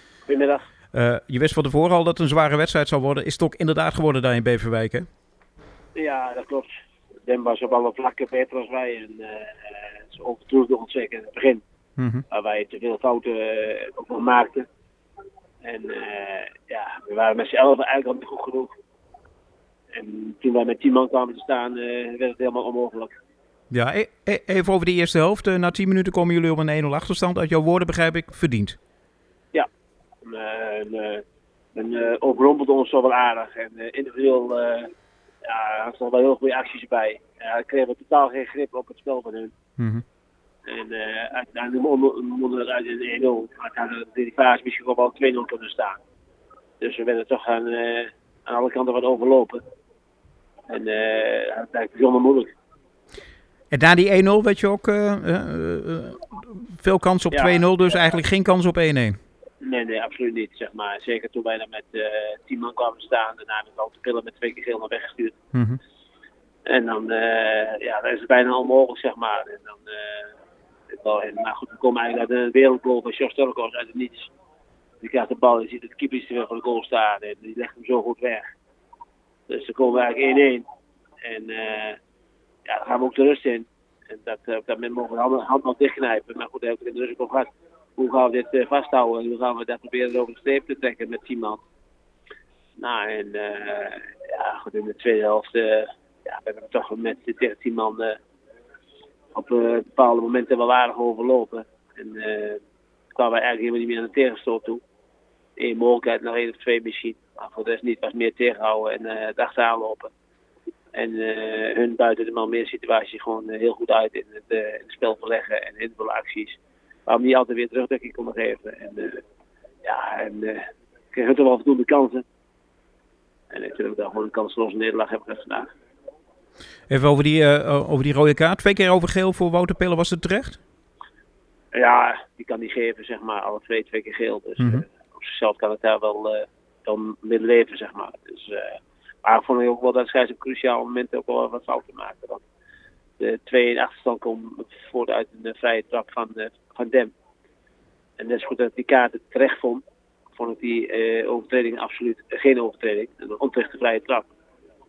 Goedemiddag. Uh, je wist van tevoren al dat het een zware wedstrijd zou worden. Is het ook inderdaad geworden daar in Beverwijk, hè? Ja, dat klopt. Den was op alle vlakken beter als wij. En uh, ze overtroefde ons zeker in het begin. Mm -hmm. Waar wij te veel fouten uh, ook nog maakten. En ja, we waren met z'n elf eigenlijk al niet goed genoeg. En toen wij met tien man kwamen te staan, werd het helemaal onmogelijk. Ja, e e even over de eerste helft. na tien minuten komen jullie op een 1-0 achterstand. Uit jouw woorden begrijp ik verdiend. Ja, en, men overrompelde ons zo wel aardig. En individueel ja, had er wel heel goede acties bij. Ja, kreeg totaal geen grip op het spel van hun. Mm -hmm. En uh, uiteindelijk monden we uit in 1-0. Uiteindelijk die fase misschien wel 2-0 kunnen staan. Dus we werden toch aan, uh, aan alle kanten wat overlopen. En uh, dat blijkt bijzonder moeilijk. En na die 1-0 werd je ook veel kans op ja, 2-0, dus ja. eigenlijk geen kans op 1-1. Nee, nee, absoluut niet. Zeg maar. Zeker toen wij dan met uh, tien man kwamen staan. Daarna met al te pillen met twee keer geel naar weggestuurd. Mm -hmm. En dan, ja, dan is het bijna onmogelijk, zeg maar. En dan, wel, maar goed, we komen eigenlijk uit een wereldgoal van Jos Turkos uit het niets. Die krijgt de bal en ziet het keeper weer voor de goal staan. En die legt hem zo goed weg. Dus dan komen we eigenlijk 1-1. En ja, dan gaan we ook de rust in. En dat, op dat moment mogen we de nog dichtknijpen. Maar goed, daar heb ik in de rust ook gehad hoe gaan we dit uh, vasthouden en hoe gaan we dat proberen over de streep te trekken met 10 man. Nou, en uh, ja, goed, in de tweede helft uh, ja, we hebben toch met tegen 10 man op bepaalde momenten wel aardig overlopen. En kwamen we eigenlijk helemaal niet meer aan de tegenstoot toe. Eén mogelijkheid, nog één of twee misschien. Maar voor de rest niet, was meer tegenhouden en uh, het achteraan lopen. En uh, hun buiten de man meer situatie gewoon uh, heel goed uit in het, uh, in het spel verleggen en invullen acties waarom niet altijd weer terugdekking konden geven. En uh, ja, en uh, kregen toch wel voldoende kansen. En natuurlijk dan gewoon een kansloze nederlaag hebben we vandaag. Even over die, over die rode kaart. Twee keer over geel voor Wouter Pellen, was het terecht? Ja, die kan die geven, zeg maar. Alle twee, twee keer geel. Dus mm -hmm. op zichzelf kan het daar wel, wel mee leven, zeg maar. Dus, maar ik vond ook wel dat scheids op cruciaal moment ook wel wat fouten maakte. Want de 2 in achterstand komt voort uit een vrije trap van, van Dem. En net is goed dat ik die kaarten terecht vond, vond ik die uh, overtreding absoluut geen overtreding. Een onterechte vrije trap.